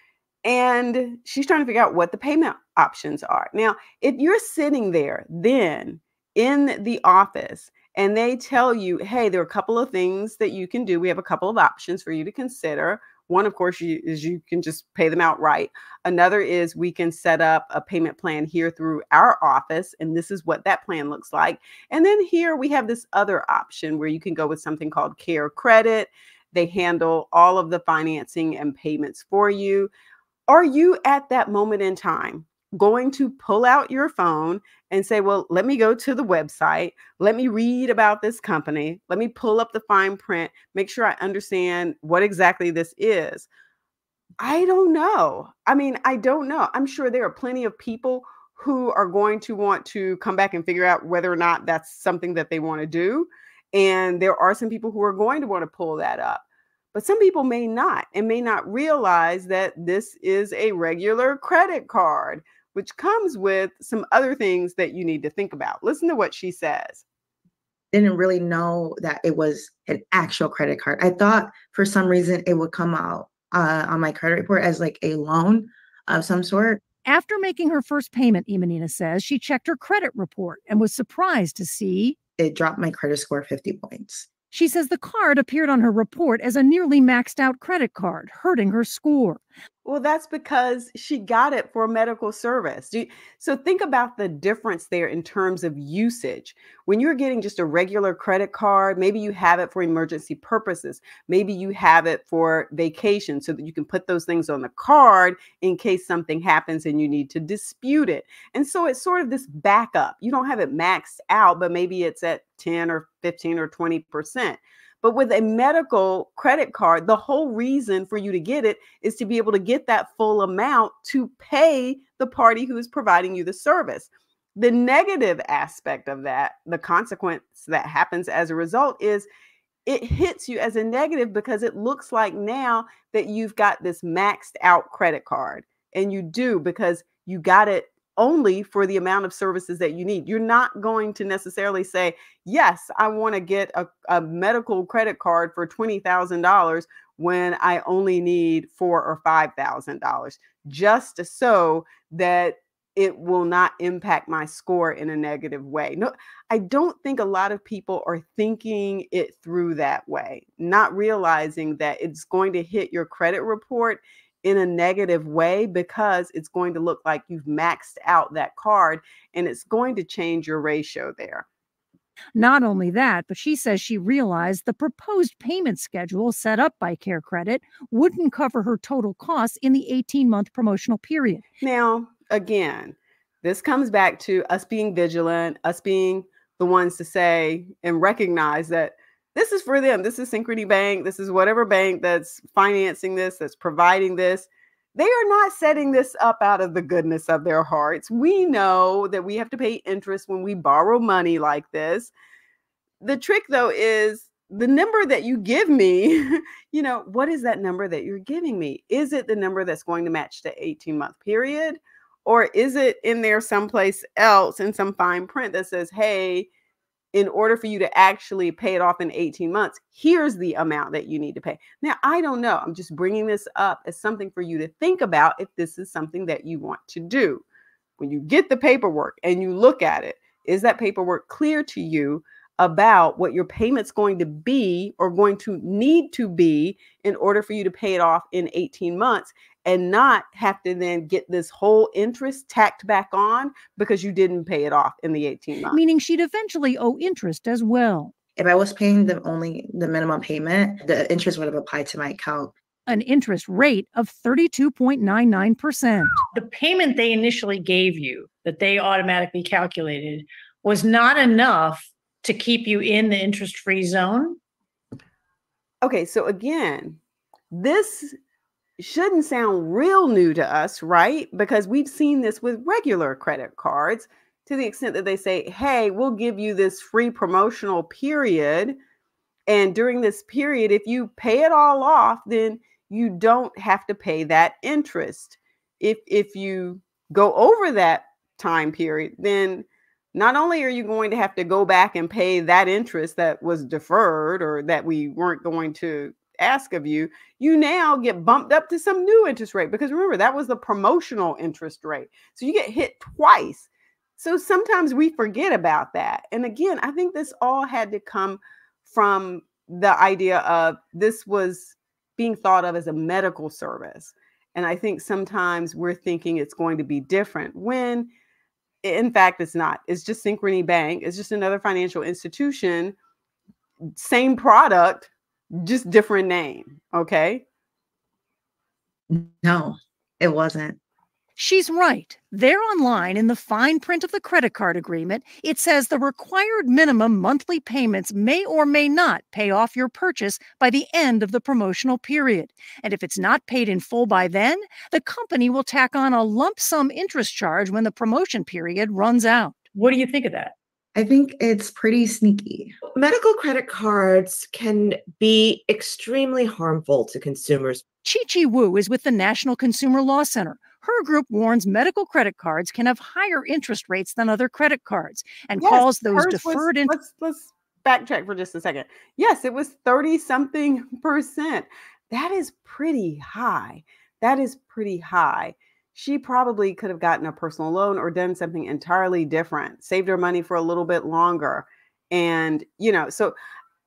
and she's trying to figure out what the payment options are. Now, if you're sitting there then in the office and they tell you, hey, there are a couple of things that you can do, we have a couple of options for you to consider. One, of course, you, is you can just pay them outright. Another is we can set up a payment plan here through our office, and this is what that plan looks like. And then here we have this other option where you can go with something called Care Credit. They handle all of the financing and payments for you. Are you at that moment in time going to pull out your phone and say, Well, let me go to the website, let me read about this company, let me pull up the fine print, make sure I understand what exactly this is? I don't know. I mean, I don't know. I'm sure there are plenty of people who are going to want to come back and figure out whether or not that's something that they want to do. And there are some people who are going to want to pull that up. But some people may not and may not realize that this is a regular credit card, which comes with some other things that you need to think about. Listen to what she says. Didn't really know that it was an actual credit card. I thought for some reason it would come out uh, on my credit report as like a loan of some sort. After making her first payment, Imanina says she checked her credit report and was surprised to see it dropped my credit score 50 points. She says the card appeared on her report as a nearly maxed out credit card, hurting her score. Well, that's because she got it for medical service. So think about the difference there in terms of usage. When you're getting just a regular credit card, maybe you have it for emergency purposes. Maybe you have it for vacation so that you can put those things on the card in case something happens and you need to dispute it. And so it's sort of this backup. You don't have it maxed out, but maybe it's at 10 or 15 or 20%. But with a medical credit card, the whole reason for you to get it is to be able to get that full amount to pay the party who is providing you the service. The negative aspect of that, the consequence that happens as a result is it hits you as a negative because it looks like now that you've got this maxed out credit card. And you do because you got it only for the amount of services that you need. You're not going to necessarily say, Yes, I want to get a, a, medical credit card for $20,000 when I only need four or $5,000, just so that it will not impact my score in a negative way. No, I don't think a lot of people are thinking it through that way, not realizing that it's going to hit your credit report in a negative way because it's going to look like you've maxed out that card and it's going to change your ratio there. Not only that, but she says she realized the proposed payment schedule set up by Care Credit wouldn't cover her total costs in the 18 month promotional period. Now, again, this comes back to us being vigilant, us being the ones to say and recognize that this is for them. This is Synchrony Bank. This is whatever bank that's financing this, that's providing this. They are not setting this up out of the goodness of their hearts. We know that we have to pay interest when we borrow money like this. The trick, though, is the number that you give me, you know, what is that number that you're giving me? Is it the number that's going to match the 18 month period? Or is it in there someplace else in some fine print that says, hey, in order for you to actually pay it off in 18 months, here's the amount that you need to pay. Now, I don't know. I'm just bringing this up as something for you to think about if this is something that you want to do. When you get the paperwork and you look at it, is that paperwork clear to you about what your payment's going to be or going to need to be in order for you to pay it off in 18 months and not have to then get this whole interest tacked back on because you didn't pay it off in the 18 months. Meaning she'd eventually owe interest as well. If I was paying the only the minimum payment, the interest would have applied to my account. An interest rate of 32.99%. The payment they initially gave you that they automatically calculated was not enough to keep you in the interest free zone? Okay, so again, this shouldn't sound real new to us, right? Because we've seen this with regular credit cards to the extent that they say, hey, we'll give you this free promotional period. And during this period, if you pay it all off, then you don't have to pay that interest. If if you go over that time period, then not only are you going to have to go back and pay that interest that was deferred or that we weren't going to ask of you, you now get bumped up to some new interest rate because remember that was the promotional interest rate. So you get hit twice. So sometimes we forget about that. And again, I think this all had to come from the idea of this was being thought of as a medical service. And I think sometimes we're thinking it's going to be different when in fact, it's not. It's just Synchrony Bank. It's just another financial institution, same product, just different name. Okay. No, it wasn't. She's right. There online in the fine print of the credit card agreement, it says the required minimum monthly payments may or may not pay off your purchase by the end of the promotional period. And if it's not paid in full by then, the company will tack on a lump sum interest charge when the promotion period runs out. What do you think of that? I think it's pretty sneaky. Medical credit cards can be extremely harmful to consumers. Chi Chi Wu is with the National Consumer Law Center. Her group warns medical credit cards can have higher interest rates than other credit cards and yes, calls those deferred was, let's, let's backtrack for just a second. Yes, it was 30 something percent. That is pretty high. That is pretty high. She probably could have gotten a personal loan or done something entirely different, saved her money for a little bit longer. And, you know, so